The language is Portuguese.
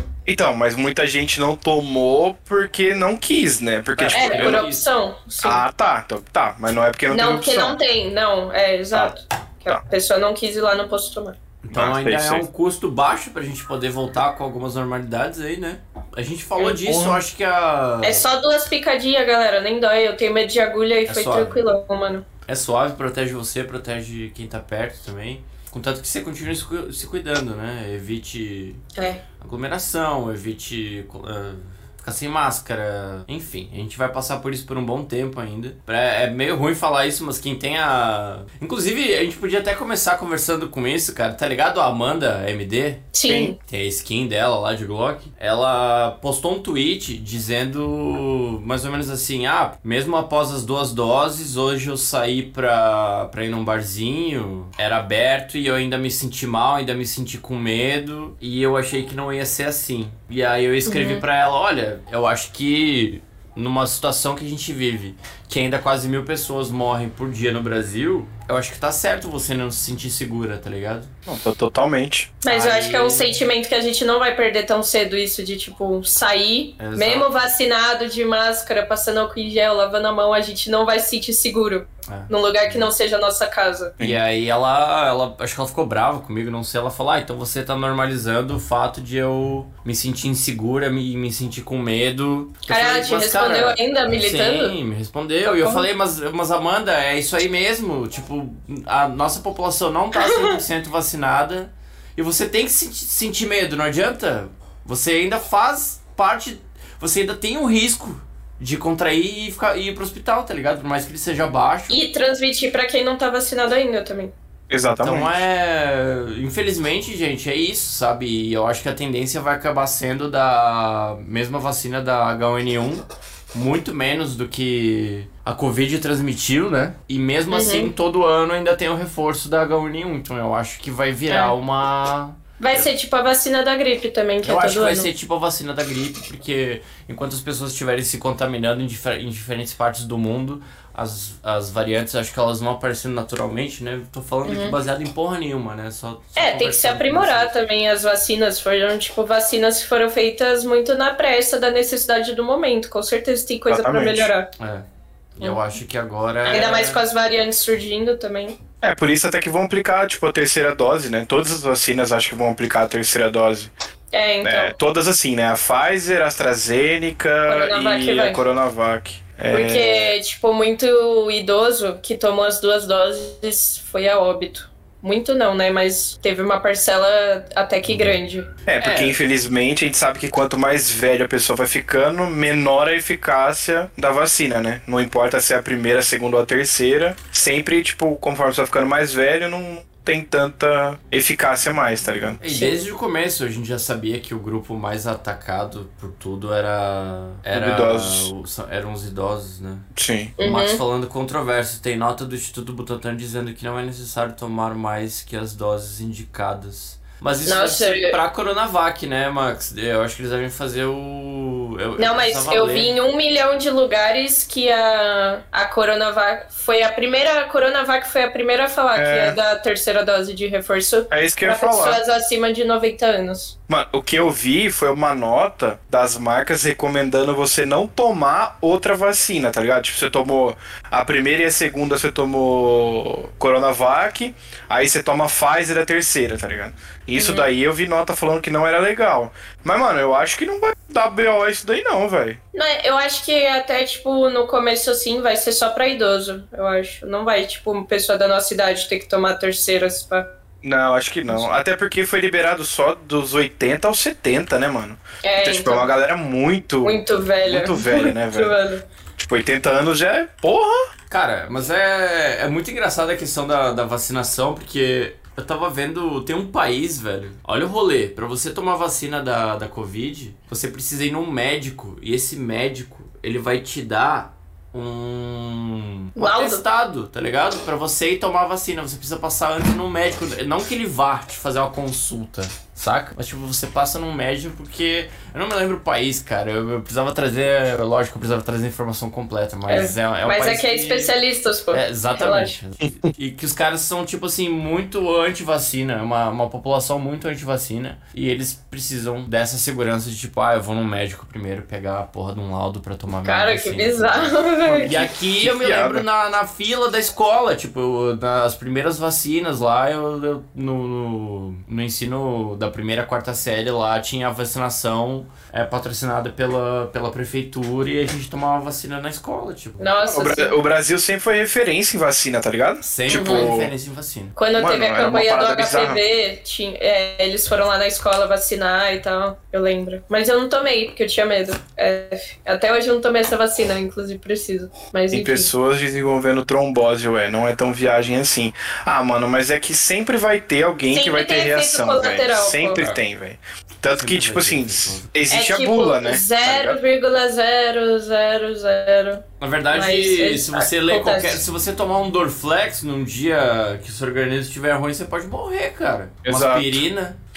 Então, mas muita gente não tomou porque não quis, né? Porque, É, tipo, É, por eu- opção. sim. Ah, tá, então, tá. Mas não é porque não, não, teve porque opção. não tem, não, Tá. é exato. Que a tá. pessoa não quis ir lá no posto tomar. Então Ah, ainda sei, é sei. um custo baixo pra gente poder voltar com algumas normalidades aí, né? A gente falou É, disso, porra. eu acho que a. É só duas picadinhas, galera, nem dói. Eu tenho medo de agulha e É foi suave. tranquilão, mano. É suave, protege você, protege quem tá perto também. Contanto que você continue se cu- se cuidando, né? Evite É. aglomeração, evite co- ah, ficar sem máscara. Enfim, a gente vai passar por isso por um bom tempo ainda. Pra- É meio ruim falar isso, mas quem tem a. Inclusive, a gente podia até começar conversando com isso, cara. Tá ligado? A Amanda MD? Sim. Tem a skin dela lá de Glock. Ela postou um tweet dizendo mais ou menos assim: Ah, mesmo após as duas doses, hoje eu saí pra, pra ir num barzinho, era aberto e eu ainda me senti mal, ainda me senti com medo e eu achei que não ia ser assim. E aí eu escrevi Uhum. pra ela: Olha, eu acho que numa situação que a gente vive, que ainda quase mil pessoas morrem por dia no Brasil, eu acho que tá certo você não se sentir segura, tá ligado? Não, tô totalmente. Mas eu Aí- acho que é um sentimento que a gente não vai perder tão cedo isso de, tipo, sair, Exato. mesmo vacinado, de máscara, passando álcool em gel, lavando a mão, a gente não vai se sentir seguro É. num lugar que não seja a nossa casa. E aí ela, ela, acho que ela ficou brava comigo, não sei, ela falou, ah, então você tá normalizando o fato de eu me sentir insegura, me, me sentir com medo. Eu Cara, ela falei, te "Mas, cara, respondeu ainda, militando? Sim, me respondeu. E eu Como? falei, mas, mas Amanda, é isso aí mesmo. Tipo, a nossa população não tá 100% vacinada. E você tem que se- sentir medo, não adianta. Você ainda faz parte. Você ainda tem o risco de contrair e, ficar, e ir pro hospital, tá ligado? Por mais que ele seja baixo. E transmitir pra quem não tá vacinado ainda também. Exatamente. Então é. Infelizmente, gente, é isso, sabe? E eu acho que a tendência vai acabar sendo da mesma vacina da H1N1. Muito menos do que a Covid transmitiu, né? E mesmo Uhum. assim, todo ano ainda tem o reforço da H1N1. Então eu acho que vai virar É. uma. Vai ser tipo a vacina da gripe também, que Eu é acho que todo vai ano. ser tipo a vacina da gripe, porque enquanto as pessoas estiverem se contaminando em, difer- em diferentes partes do mundo, as, as variantes acho que elas vão aparecendo naturalmente, né? Tô falando aqui baseado em porra nenhuma, né? Só, só Uhum. É, tem que se conversando com aprimorar vocês. também as vacinas. Foram, tipo, vacinas que foram feitas muito na pressa da necessidade do momento. Com certeza tem coisa pra Exatamente. melhorar. É. E Eu acho que agora. Uhum. é- Ainda mais com as variantes surgindo também. É, por isso até que vão aplicar, tipo, a terceira dose, né? Todas as vacinas acho que vão aplicar a terceira dose. É, então. É, todas assim, né? A Pfizer, a AstraZeneca Coronavac e vai. a Coronavac. É, Porque, tipo, muito idoso que tomou as duas doses foi a óbito. Muito não, né? Mas teve uma parcela até que grande. é, porque É. infelizmente a gente sabe que quanto mais velha a pessoa vai ficando, menor a eficácia da vacina, né? Não importa se é a primeira, a segunda ou a terceira. Sempre, tipo, conforme você vai ficando mais velho, não tem tanta eficácia mais, tá ligado? E desde o começo a gente já sabia que o grupo mais atacado por tudo era. Era. Idosos. o- são- Eram os idosos, né? Sim. O Max Uhum. falando controverso. Tem nota do Instituto Butantan dizendo que não é necessário tomar mais que as doses indicadas. Mas isso Nossa, é eu- pra Coronavac, né, Max? Eu acho que eles devem fazer o. eu- eu Não, mas precisava eu ler. vi em um milhão de lugares que a, a Coronavac foi a primeira. A Coronavac foi a primeira a falar que É. é da terceira dose de reforço É isso que eu para ia falar. pessoas acima de 90 anos. Mano, o que eu vi foi uma nota das marcas recomendando você não tomar outra vacina, tá ligado? Tipo, você tomou a primeira e a segunda, você tomou Coronavac, aí você toma Pfizer a terceira, tá ligado? Isso Uhum. daí eu vi nota falando que não era legal. Mas, mano, eu acho que não vai dar BO isso daí não, velho. Não, eu acho que até, tipo, no começo, assim, vai ser só pra idoso, eu acho. Não vai, tipo, uma pessoa da nossa idade ter que tomar terceiras pra... Não, acho que não. Até porque foi liberado só dos 80 aos 70, né, mano? É, então, tipo, é então, uma galera muito, muito, muito velha. velha, né, Muito velho? velha. Tipo, 80 anos já é porra. Cara, mas é, é muito engraçada a questão da, da vacinação, porque eu tava vendo. Tem um país, velho. Olha o rolê. Pra você tomar vacina da, da Covid, você precisa ir num médico. E esse médico, ele vai te dar um, um Laudo. atestado, tá ligado? Pra você ir tomar a vacina. Você precisa passar antes num médico. Não que ele vá te fazer uma consulta, saca? Mas tipo, você passa num médico porque. Eu não me lembro o país, cara. Eu, eu precisava trazer. é Lógico, eu precisava trazer a informação completa, mas é, é, um Mas é país que é especialistas, pô. é, exatamente. E que os caras são, tipo assim, muito anti-vacina. é Uma, uma população muito anti-vacina. E eles precisam dessa segurança de, tipo, ah, eu vou no médico primeiro pegar a porra de um laudo pra tomar minha Cara, que vacina. bizarro, velho. E aqui eu me lembro na, na fila da escola, tipo, eu- nas primeiras vacinas lá, eu, eu- no, no, no ensino da primeira à quarta série lá tinha a vacinação é, patrocinada pela, pela prefeitura e a gente tomava vacina na escola, tipo. Nossa, assim, O, Bra- o Brasil sempre foi referência em vacina, tá ligado? Sempre Tipo- foi referência em vacina. Quando Mano, teve a era uma campanha do parada HPV, tinha, é, eles foram lá na escola vacinar e tal, eu lembro. Mas eu não tomei, porque eu tinha medo. É, até hoje eu não tomei essa vacina, inclusive preciso. Mas Tem enfim. pessoas desenvolvendo trombose, ué. Não é tão viagem assim. Ah, mano, mas é que sempre vai ter alguém que Sempre vai ter tem efeito reação, velho. colateral, Sempre pô. tem, velho. Tanto É. Sempre que, tipo vai ter assim, efeito É existe tipo a bula, né? Tá ligado? 0,0000. Na verdade, Mas, se é, você ler acontece. qualquer. Se você tomar um Dorflex num dia que seu organismo estiver ruim, você pode morrer, cara. Uma Exato. aspirina.